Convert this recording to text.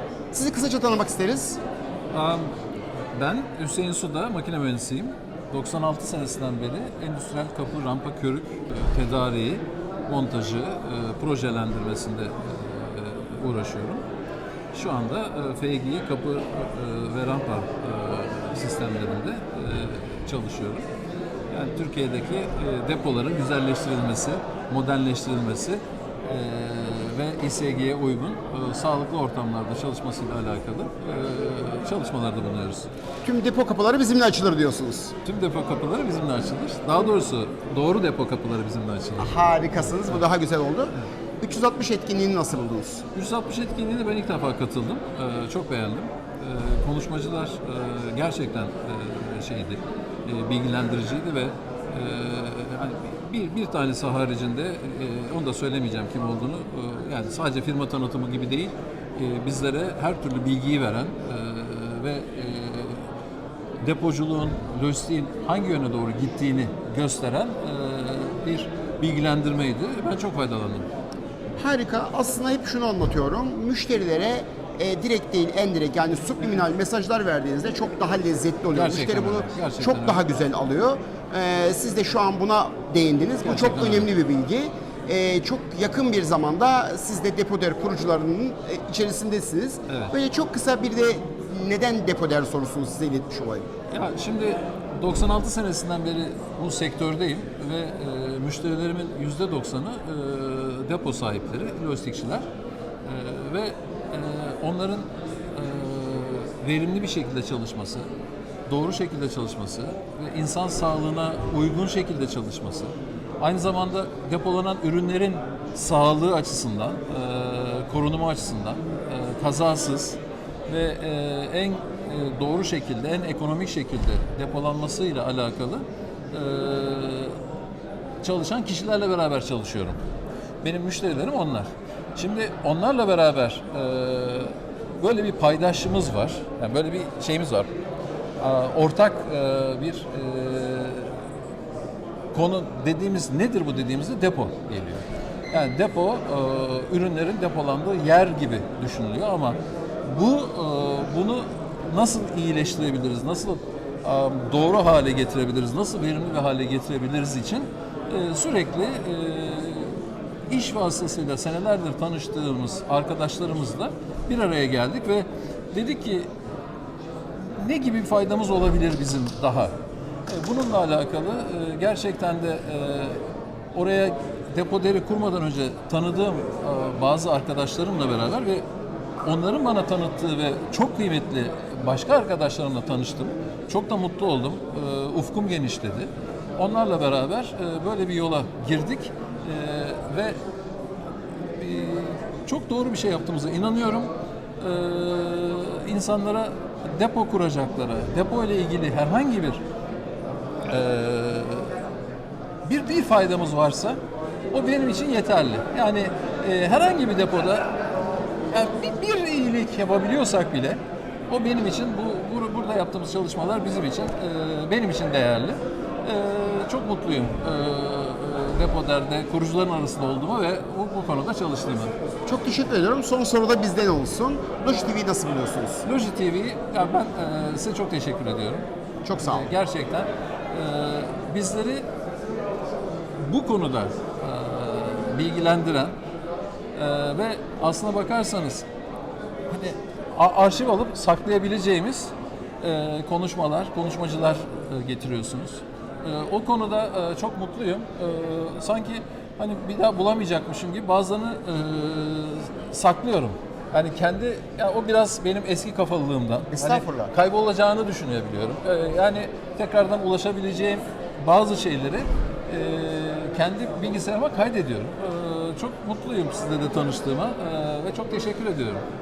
Sizi kısaca tanımak isteriz. Am, Ben Hüseyin Suda, makine mühendisiyim. 96 senesinden beri endüstriyel kapı, rampa, körük e, tedariği, montajı, e, projelendirmesinde e, uğraşıyorum. Şu anda e, kapı e, ve rampa e, sistemlerinde e, çalışıyorum. Yani Türkiye'deki e, depoların güzelleştirilmesi, modernleştirilmesi e, ve İSG'ye uygun e, sağlıklı ortamlarda çalışmasıyla alakalı e, çalışmalarda bulunuyoruz. Tüm depo kapıları bizimle açılır diyorsunuz. Tüm depo kapıları bizimle açılır. Daha doğrusu doğru depo kapıları bizimle açılır. Harikasınız. Bu daha güzel oldu. 360 etkinliğini nasıl buldunuz? 160 etkinliğine ben ilk defa katıldım. Ee, çok beğendim. Ee, konuşmacılar e, gerçekten e, şeydi, e, bilgilendiriciydi ve e, hani bir, bir tanesi haricinde, e, onu da söylemeyeceğim kim olduğunu, e, yani sadece firma tanıtımı gibi değil, e, bizlere her türlü bilgiyi veren e, ve e, depoculuğun, lojistiğin hangi yöne doğru gittiğini gösteren e, bir bilgilendirmeydi. Ben çok faydalandım. Harika. Aslında hep şunu anlatıyorum. Müşterilere e, direkt değil endirekt yani subliminal mesajlar verdiğinizde çok daha lezzetli oluyor. Gerçekten Müşteri bunu öyle, gerçekten çok öyle. daha güzel alıyor. E, siz de şu an buna değindiniz. Bu çok Gerçekten önemli bir bilgi. E, çok yakın bir zamanda siz de Depoder kurucularının e, içerisindesiniz. Evet. Böyle çok kısa bir de neden Depoder sorusunu size iletmiş olayım. Ya şimdi 96 senesinden beri bu sektördeyim ve e, müşterilerimin %90'ı e, depo sahipleri, lojistikçiler E, ve onların e, verimli bir şekilde çalışması, doğru şekilde çalışması ve insan sağlığına uygun şekilde çalışması, aynı zamanda depolanan ürünlerin sağlığı açısından, e, korunumu açısından e, kazasız ve e, en e, doğru şekilde, en ekonomik şekilde depolanmasıyla alakalı e, çalışan kişilerle beraber çalışıyorum. Benim müşterilerim onlar. Şimdi onlarla beraber e, böyle bir paydaşımız var. Yani böyle bir şeyimiz var. A, Ortak e, bir e, konu dediğimiz nedir bu dediğimizde depo geliyor. Yani depo e, ürünlerin depolandığı yer gibi düşünülüyor ama bu e, bunu nasıl iyileştirebiliriz, nasıl e, doğru hale getirebiliriz, nasıl verimli bir hale getirebiliriz için e, sürekli e, iş vasıtasıyla senelerdir tanıştığımız arkadaşlarımızla bir araya geldik ve dedik ki ne gibi faydamız olabilir bizim daha? E, Bununla alakalı e, gerçekten de e, oraya depoderi kurmadan önce tanıdığım bazı arkadaşlarımla beraber ve onların bana tanıttığı ve çok kıymetli başka arkadaşlarımla tanıştım. Çok da mutlu oldum. Ufkum genişledi. Onlarla beraber böyle bir yola girdik ve e, çok doğru bir şey yaptığımıza inanıyorum. Ee, insanlara depo kuracaklara, depo ile ilgili herhangi bir ee, bir bir faydamız varsa o benim için yeterli. Yani e, herhangi bir depoda yani bir, bir iyilik yapabiliyorsak bile o benim için bu, bu- burada yaptığımız çalışmalar bizim için e, benim için değerli. E, çok mutluyum. E, e, Depoder'de kurucuların arasında olduğuma ve bu, bu konuda çalıştığıma. Çok teşekkür ediyorum. Son soru da bizden olsun. Loji TV'yi nasıl buluyorsunuz? Loji TV, ya ben e, size çok teşekkür ediyorum. Çok sağ olun. E, gerçekten e, bizleri bu konuda e, bilgilendiren e, ve aslına bakarsanız hani arşiv alıp saklayabileceğimiz e, konuşmalar, konuşmacılar e, getiriyorsunuz. E, o konuda e, çok mutluyum. E, sanki hani bir daha bulamayacakmışım gibi bazılarını e, saklıyorum. Yani kendi, ya o biraz benim eski kafalılığımdan. Hani Estağfurullah. kaybolacağını düşünebiliyorum. E, yani tekrardan ulaşabileceğim bazı şeyleri e, kendi bilgisayarıma kaydediyorum. Çok mutluyum sizle de tanıştığıma ve çok teşekkür ediyorum.